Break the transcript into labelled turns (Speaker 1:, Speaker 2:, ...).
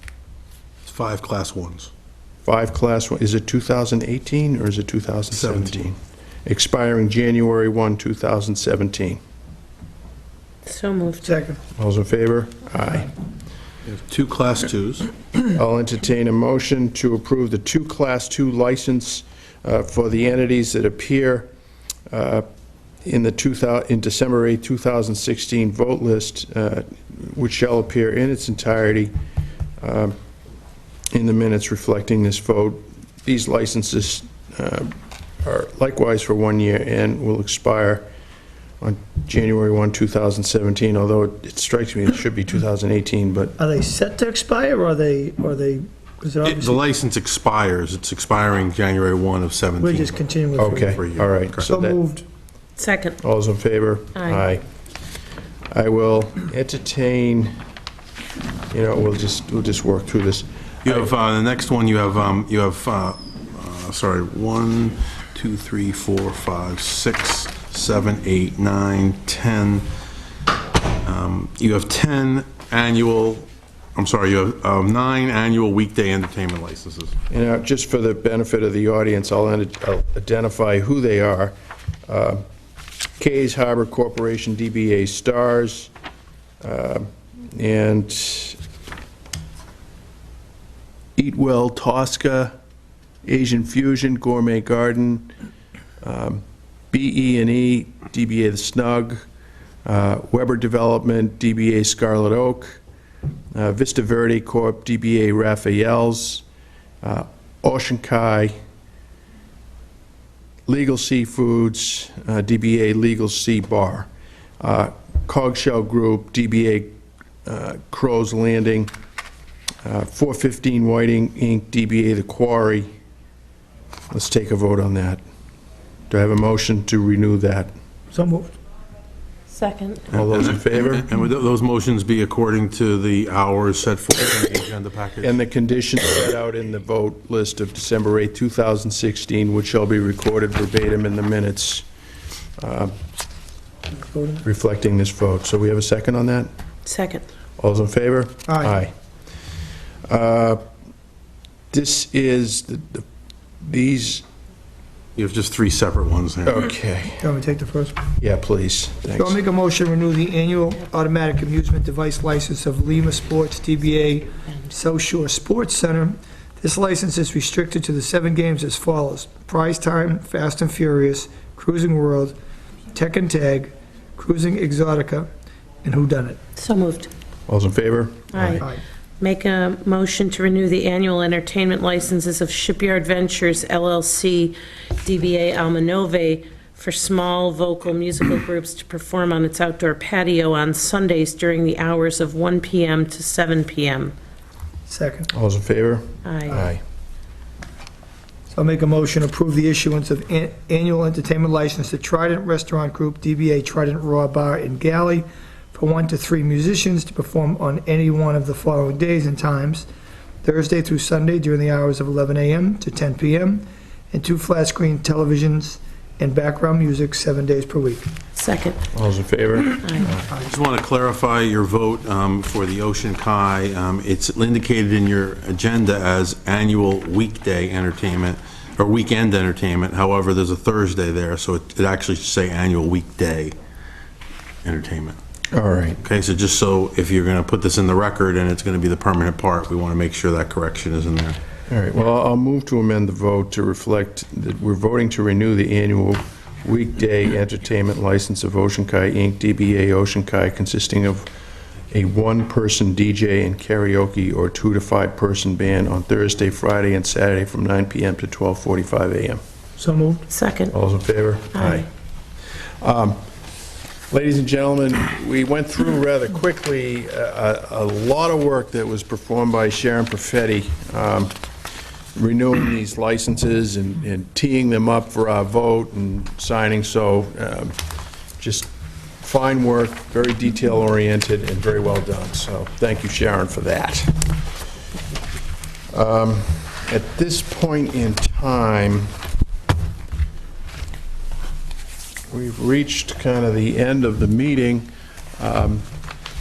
Speaker 1: It's five class ones.
Speaker 2: five class, one- is it 2018 or is it 2017?
Speaker 1: Seventeen.
Speaker 2: Expiring January 1, 2017.
Speaker 3: So moved.
Speaker 4: Second.
Speaker 2: All's in favor? Aye.
Speaker 1: You have two class twos.
Speaker 2: I'll entertain a motion to approve the two Class II license uh, for the entities that appear uh, in the 2000, in December 8, 2016 vote list, uh, which shall appear in its entirety um, in the minutes reflecting this vote. These licenses uh, are likewise for one year and will expire on January 1, 2017, although it it strikes me it should be 2018, but
Speaker 4: Are they set to expire, or are they, or are they, because they're
Speaker 1: It- The
Speaker 4: obviously,
Speaker 1: license expires, it's expiring January 1 of 17.
Speaker 4: we're just continuing with three.
Speaker 2: Okay,
Speaker 1: For you,
Speaker 2: all right.
Speaker 1: correct.
Speaker 2: So
Speaker 4: So
Speaker 2: that,
Speaker 4: moved.
Speaker 3: Second.
Speaker 2: all's in favor? Aye.
Speaker 3: Aye.
Speaker 2: I will entertain, you know, we'll just, we'll just work through this.
Speaker 1: You have, uh, the next one, you have, um, you have, uh, uh, sorry, one, two, three, four, five, six, seven, eight, nine, ten. Um, You have 10 annual, I'm sorry, you have um, nine annual weekday entertainment licenses.
Speaker 2: And now, just for the benefit of the audience, I'll ident- I'll identify who they are. Uh, Kay's Harbor Corporation, DBA Stars, uh, and Eat Well Tosca, Asian Fusion Gourmet Garden, be and E DBA The Snug, uh, Weber Development, DBA Scarlet Oak, uh, Vista Verde Corp., DBA Raphael's, uh, Ocean Kai, Legal Seafoods, uh, DBA Legal Sea Bar, uh, Cogshell Group, DBA uh, Crow's Landing, uh, 415 Whiting Inc., DBA The Quarry. Let's take a vote on that. Do I have a motion to renew that?
Speaker 4: So moved.
Speaker 3: Second.
Speaker 2: All those in favor?
Speaker 1: And would tho- those motions be according to the hours set forth in the agenda package?
Speaker 2: And the conditions set out in the vote list of December 8, 2016, which shall be recorded verbatim in the minutes
Speaker 4: Go to-
Speaker 2: reflecting this vote. So we have a second on that?
Speaker 3: Second.
Speaker 2: All's in favor?
Speaker 4: Aye.
Speaker 2: Aye. Uh, This is, the the- these,
Speaker 1: You have just three separate ones there.
Speaker 2: okay,
Speaker 4: Do you want me to take the first? one?
Speaker 2: yeah, please,
Speaker 4: So I'll
Speaker 2: thanks.
Speaker 4: make a motion to renew the annual automatic amusement device license of Lima Sports DBA South Shore Sports Center. This license is restricted to the seven games as follows: Prize Time, Fast and Furious, Cruising World, Tekken Tag, Cruising Exotica, and Who Done It.
Speaker 3: So moved.
Speaker 2: All's in favor?
Speaker 3: Aye. Make a motion to renew the annual entertainment licenses of Shipyard Ventures LLC, DBA Almanove, for small vocal musical groups to perform on its outdoor patio on Sundays during the hours of 1 PM to 7 PM.
Speaker 4: Second.
Speaker 2: All's in favor?
Speaker 3: Aye.
Speaker 4: So I'll make a motion to approve the issuance of an- annual entertainment license to Trident Restaurant Group, DBA Trident Raw Bar and Galley, for one to three musicians to perform on any one of the following days and times, Thursday through Sunday during the hours of 11 a.m. to 10 p.m., and two flat-screen televisions and background music seven days per week.
Speaker 3: Second.
Speaker 2: All's in favor?
Speaker 1: I just want to clarify your vote um, for the Ocean Kai. Um, It's indicated in your agenda as annual weekday entertainment, or weekend entertainment. However, there's a Thursday there, so it it actually should say annual weekday entertainment.
Speaker 2: All right.
Speaker 1: Okay, so just so, if you're going to put this in the record and it's going to be the permanent part, we want to make sure that correction is in there.
Speaker 2: All right, well, I'll move to amend the vote to reflect that we're voting to renew the annual weekday entertainment license of Ocean Kai Inc., DBA Ocean Kai, consisting of a one-person DJ and karaoke or two to five-person band on Thursday, Friday, and Saturday from 9 PM to 12:45 AM.
Speaker 4: So moved.
Speaker 3: Second.
Speaker 2: All's in favor?
Speaker 3: Aye.
Speaker 2: Um, Ladies and gentlemen, we went through rather quickly a a- a lot of work that was performed by Sharon Perfetti, um, renewing these licenses and and teeing them up for our vote and signing, so um, just fine work, very detail-oriented and very well done, so thank you, Sharon, for that. Um, At this point in time, Um, We've reached kind of the end of the meeting.